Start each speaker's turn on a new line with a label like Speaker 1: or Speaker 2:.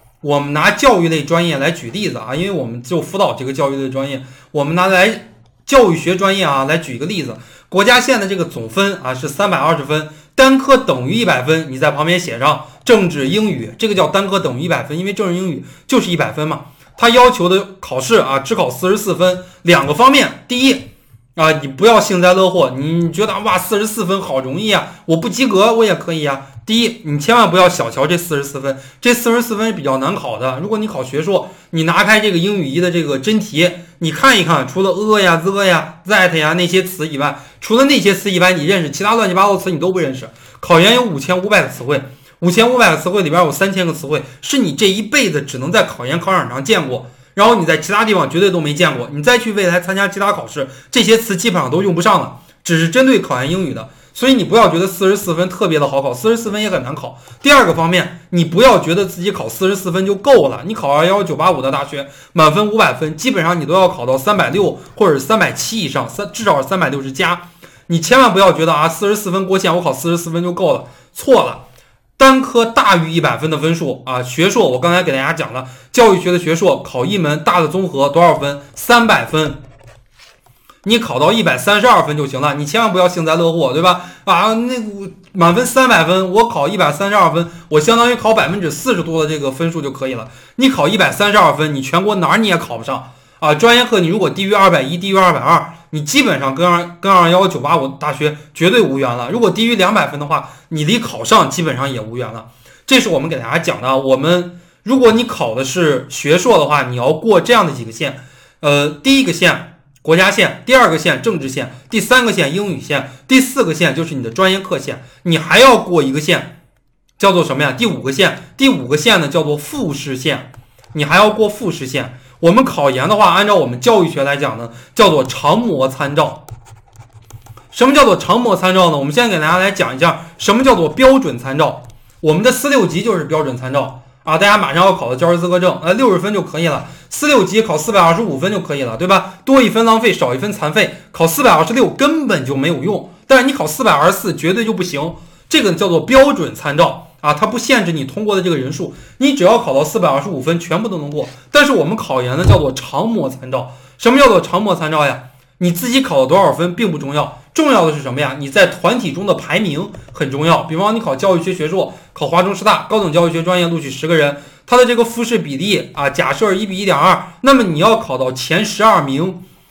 Speaker 1: 我们拿教育类专业来举例子啊，因为我们就辅导这个教育类专业，我们拿来教育学专业啊来举一个例子。国家线的这个总分啊是三百二十分，单科等于一百分，你在旁边写上政治英语，这个叫单科等于一百分，因为政治英语就是一百分嘛。它要求的考试啊只考四十四分，两个方面，第一。啊，你不要幸灾乐祸，你觉得哇，四十四分好容易啊，我不及格我也可以啊。第一，你千万不要小瞧这四十四分，这四十四分是比较难考的。如果你考学硕，你拿开这个英语一的这个真题，你看一看，除了 a 呀、the 呀、that 呀那些词以外，除了那些词以外，你认识其他乱七八糟词你都不认识。考研有五千五百个词汇，五千五百个词汇里边有三千个词汇是你这一辈子只能在考研考场上见过。然后你在其他地方绝对都没见过，你再去未来参加其他考试，这些词基本上都用不上了，只是针对考研英语的。所以你不要觉得四十四分特别的好考，四十四分也很难考。第二个方面，你不要觉得自己考四十四分就够了，你考二幺九八五的大学，满分五百分，基本上你都要考到三百六或者三百七以上，三至少是三百六十加。你千万不要觉得啊，四十四分过线，我考四十四分就够了，错了。单科大于一百分的分数啊，学硕我刚才给大家讲了，教育学的学硕考一门大的综合多少分？三百分，你考到一百三十二分就行了，你千万不要幸灾乐祸，对吧？啊，那满分三百分，我考一百三十二分，我相当于考百分之四十多的这个分数就可以了。你考一百三十二分，你全国哪儿你也考不上啊！专业课你如果低于二百一，低于二百二。你基本上跟二跟二幺九八五大学绝对无缘了。如果低于两百分的话，你离考上基本上也无缘了。这是我们给大家讲的。我们如果你考的是学硕的话，你要过这样的几个线。呃，第一个线国家线，第二个线政治线，第三个线英语线，第四个线就是你的专业课线。你还要过一个线，叫做什么呀？第五个线，第五个线呢叫做复试线。你还要过复试线。我们考研的话，按照我们教育学来讲呢，叫做常模参照。什么叫做常模参照呢？我们现在给大家来讲一下什么叫做标准参照。我们的四六级就是标准参照啊！大家马上要考的教师资格证，呃，六十分就可以了。四六级考四百二十五分就可以了，对吧？多一分浪费，少一分残废。考四百二十六根本就没有用，但是你考四百二十四绝对就不行。这个叫做标准参照。啊，它不限制你通过的这个人数，你只要考到四百二十五分，全部都能过。但是我们考研呢，叫做常模参照。什么叫做常模参照呀？你自己考了多少分并不重要，重要的是什么呀？你在团体中的排名很重要。比方你考教育学学硕，考华中师大高等教育学专业录取十个人，它的这个复试比例啊，假设一比一点二，那么你要考到前十二名，